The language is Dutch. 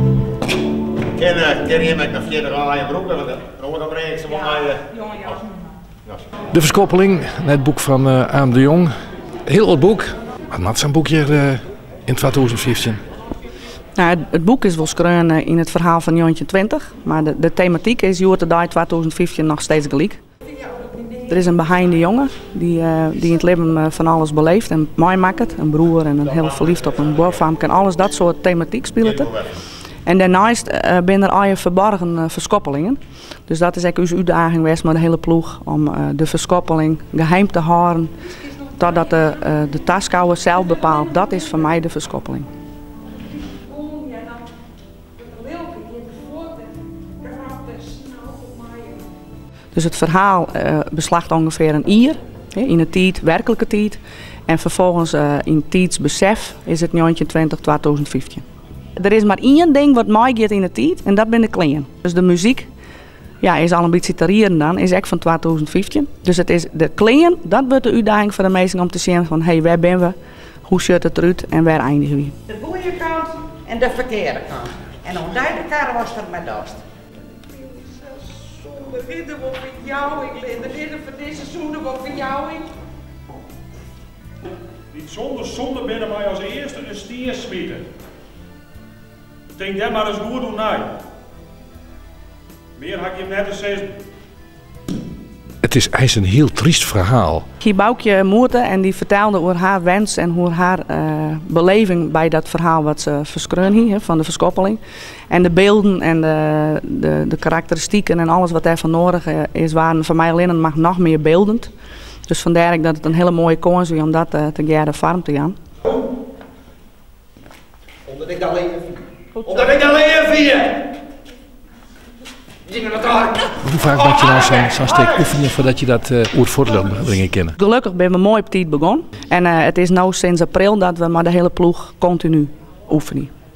Met een vierde rij broek, want dan brengt ze. De Verskoppeling, het boek van uh, Aam de Jong. Heel oud boek. Wat maakt zo'n boekje uh, in 2015? Nou, het boek is wel schreeuwen in het verhaal van Jontje 20, maar de, de thematiek is Joort de 2015 nog steeds gelijk. Er is een behind jongen die, uh, die in het leven van alles beleeft en mooi maakt. Een broer en een heel verliefd op een boerfarm en alles dat soort thematiek speelt er. En daarnaast uh, ben er al je verborgen uh, verskoppelingen. Dus dat is eigenlijk onze uitdaging geweest met de hele ploeg om uh, de verskoppeling geheim te houden. Totdat de, de taskouwer zelf bepaalt. Dat is voor mij de verskoppeling. Dus het verhaal beslacht ongeveer een uur in de tijd, werkelijke tijd. En vervolgens in tijds besef is het 1920 2015. Er is maar één ding wat mij gaat in de tijd en dat ben de klein. Dus de muziek ja, is al een beetje te dan, is echt van 2015. Dus het is de klein, dat wordt de uitdaging voor de meesten om te zien van hé, hey, waar ben we, hoe ziet het eruit en waar eindigen we. De goede kant en de verkeerde kant. En om de kar was er met dat. De ridder wordt voor jou, ik de ridder van deze zoenen wordt voor jou. Niet zonder zonde binnen mij als eerste een stier smieten. Denk daar maar eens goed doen naar. Meer had je net eens zes. Het is eigenlijk een heel triest verhaal. Hier Boukje Moerte en die vertelde over haar wens en hoe haar uh, beleving bij dat verhaal wat ze verschreun van de verskoppeling. En de beelden en de, de, de karakteristieken en alles wat daarvan nodig is, waren voor mij alleen mag nog meer beeldend. Dus vandaar dat het een hele mooie kans is om dat uh, te jaren farm te gaan. Omdat ik alleen Omdat ik alleen vier. Hoe vaak moet je nou zo'n zo stuk oefenen voordat je dat uh, oer voordeel brengen kennen? Gelukkig ben we mooi op tijd begonnen. En uh, het is nu sinds april dat we maar de hele ploeg continu oefenen.